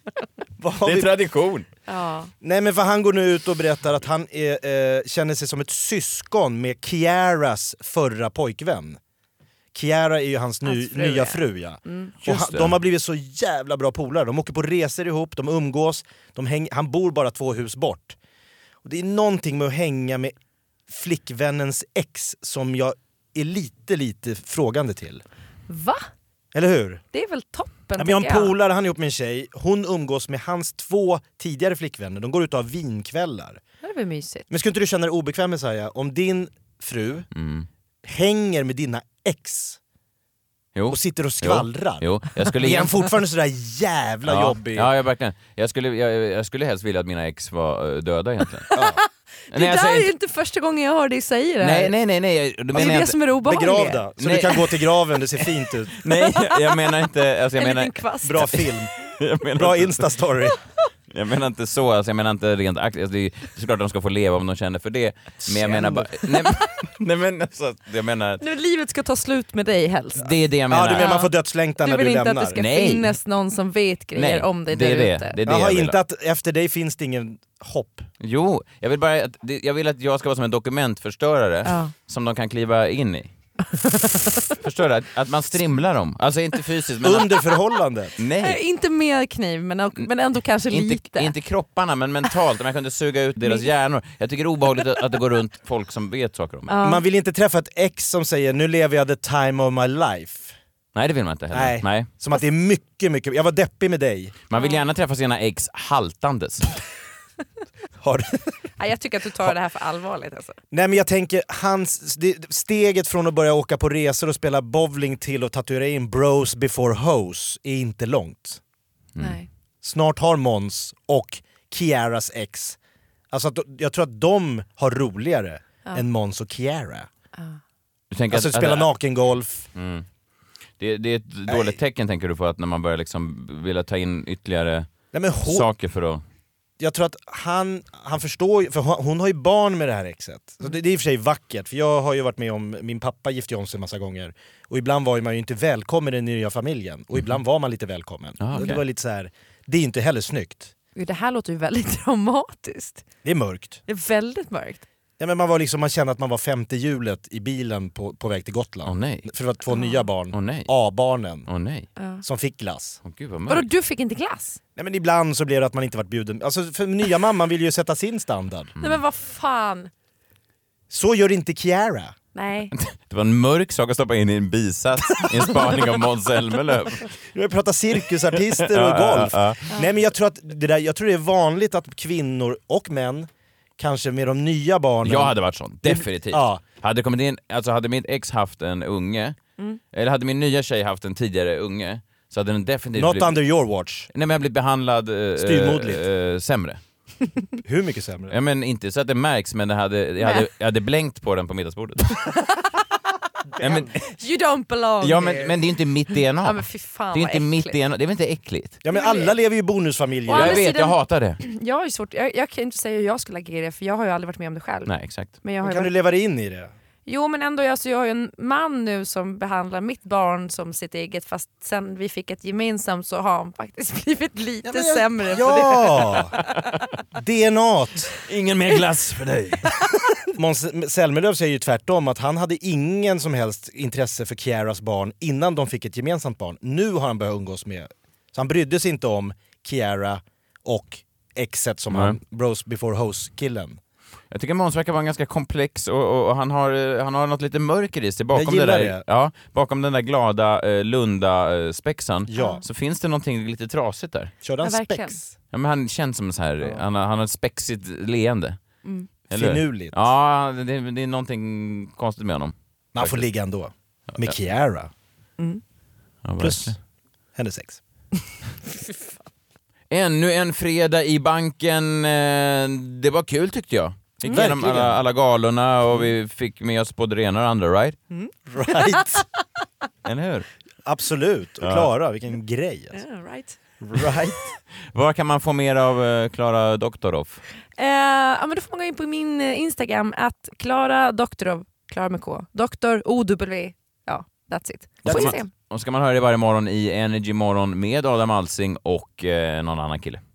Vad har det är vi- tradition. Ja. Nej men för han går nu ut och berättar att han är, eh, känner sig som ett syskon med Kiaras förra pojkvän. Kiara är ju hans, ny, Hans fru, nya ja. fru ja. Och Just han, det. de har blivit så jävla bra polare. De åker på resor ihop, de umgås, de häng, han bor bara två hus bort. Och det är någonting med att hänga med flickvännens ex som jag är lite, lite frågande till. Va? Eller hur? Det är väl toppen Ja, men jag tycker har en polare, han är ihop med en tjej. Hon umgås med hans två tidigare flickvänner. De går ut och har vinkvällar. Det är väl mysigt? Men skulle inte du känna dig obekväm med Saja, om din fru Mm. hänger med dina ex Jo. och sitter och Jo. skvallrar? Jo, jag skulle Är han egentligen- fortfarande sådär jävla ja. jobbig? Ja, jag, verkligen. Jag, skulle, jag, jag skulle helst vilja att mina ex var eh, döda egentligen. Det jag där säger är ju inte- inte första gången jag hör dig säga det här. Alltså, Nej, nej, nej, nej. Då Det menar är jag det inte- som är det obehagliga. Begravda, så Nej. du kan gå till graven, det ser fint ut. Nej, jag menar inte... Alltså, jag En menar, liten kvast. Bra film, jag menar bra inte- instastory. Jag menar inte så, alltså, jag menar inte rent aktivt. Alltså, det är det är såklart de ska få leva om de känner för det. Men jag menar bara... Nej, men- nej men alltså, jag menar... Nu, livet ska ta slut med dig helst. Det är det jag menar. Ja, du menar man får Ja. dödslängtan när Du vill du inte lämnar? att det ska Nej. finnas någon som vet grejer Nej, om dig det där är det. ute. Det är det Jaha, jag vill inte ha. att efter dig finns det ingen hopp. Jo, jag vill bara att, det- jag vill att jag ska vara som en dokumentförstörare Ja. som de kan kliva in i. Förstår du? Att, att man strimlar dem. Alltså inte fysiskt men... Under förhållandet. Nej. Nej, inte mer kniv, men, men ändå kanske Inte, lite. inte kropparna men mentalt, om jag kunde suga ut deras hjärnor. Jag tycker det är obehagligt att, att det går runt folk som vet saker om mig. Ja. Man vill inte träffa ett ex som säger “nu lever jag the time of my life”. Nej det vill man inte heller. Nej. Som att det är mycket, mycket, jag var deppig med dig. Man vill gärna träffa sina ex haltandes. Har du? Nej, jag tycker att du tar det här för allvarligt. Alltså. Nej men jag tänker, hans, det- steget från att börja åka på resor och spela bowling till att tatuera in “bros before hoes” är inte långt. Mm. Nej. Snart har Mons och Kiaras ex, alltså att, jag tror att de har roligare än Mons och Kiara. Du tänker Alltså spela att, nakengolf. det, det är ett dåligt tecken tänker du på att när man börjar liksom vilja ta in ytterligare Nej, men hon, saker för att... jag tror att han, han förstår ju- för hon, hon har ju barn med det här exet. Så Mm. det, det är i och för sig vackert, för jag har ju varit med om, min pappa gifte ju om sig massa gånger. Och ibland var ju man ju inte välkommen i den nya familjen, och ibland var man lite välkommen. Mhm. Ah, okej. Det var lite så här, det är ju inte heller snyggt. Gud, Det här låter ju väldigt dramatiskt. Det är mörkt. Det är väldigt mörkt. Ja, men man, var liksom, man kände att man var femte hjulet i bilen på, på väg till Gotland. Åh nej. Ah. För det var två nya barn, Åh nej. A-barnen, Åh nej. som fick glass. Åh gud vad Vadå, mörkt. du fick inte glass? Nej, men ibland så blev det att man inte varit bjuden. Alltså, för nya mamman vill ju sätta sin standard. Mm. Nej men vad fan. Så gör inte Kiara. Nej. Det var en mörk sak att stoppa in i en bisats i en spaning av Måns Zelmerlöw. Vi pratar cirkusartister och golf. Nej men jag tror att det, där, jag tror det är vanligt att kvinnor och män, kanske med de nya barnen... Jag hade varit Mm. sån, definitivt. Ja. Hade, det kommit in, alltså hade mitt ex haft en unge, Mm. eller hade min nya tjej haft en tidigare unge, så hade den definitivt Not blivit, under your watch. nej, men jag blivit behandlad eh, Styvmoderligt. eh, sämre. Hur mycket sämre? Ja, men inte så att det märks, men det hade, jag, hade, jag hade blänkt på den på middagsbordet. ja, men, You don't belong ja, men, here. men det är ju inte mitt DNA. Ja, men fy fan, det är ju vad inte mitt äckligt. DNA, det är väl inte äckligt? Ja men alla lever ju i bonusfamiljer. Och Jag andra vet, jag sidan- hatar det. Jag, har ju svårt, jag, jag kan ju inte säga hur jag skulle agera för jag har ju aldrig varit med om det själv. Nej, exakt. Men jag har Men ju Kan du varit... leva dig in i det? Jo men ändå, alltså, jag har ju en man nu som behandlar mitt barn som sitt eget fast sen vi fick ett gemensamt så har han faktiskt blivit lite sämre på det. Ja! DNAt. Ingen mer glass för dig. Måns Zelmerlöw säger ju tvärtom att han hade ingen som helst intresse för Kiaras barn innan de fick ett gemensamt barn. Nu har han börjat umgås med... Så han brydde sig inte om Kiara och exet som Nej. han, Bros before hoes-killen. Jag tycker Måns verkar vara ganska komplex och, och, och han, har, eh, han har något lite mörker i sig. Bakom, gillar där, det. Ja, bakom den där glada eh, Lunda-spexan Ja. så finns det någonting lite trasigt där. Körde han Ja, verkligen. spex? Ja, men han känns som så här, han, har- han har ett spexigt leende. Eller hur? Finurligt. Ja, det, det är någonting konstigt med honom. Man får ligga ändå. Med Kiara. Ja, Plus verkligen. hennes sex. Ännu en fredag i banken. eh, Det var kul tyckte jag. Gick igenom Verkligen. alla, alla galorna och vi fick med oss både det ena och det andra, right? Mm. Right! Eller hur? Absolut. Och Klara, vilken grej. Alltså. Ja, right. Right. Vad kan man få mer av eh, Klara Doktorov? Eh, ja, men då får man gå in på min eh, Instagram, att Klara Doktorov, Klara med K, Doktor OW, ja that's it. That's På it. Instagram. Och ska man höra det varje morgon i Energy Morgon med Adam Alsing och eh, någon annan kille.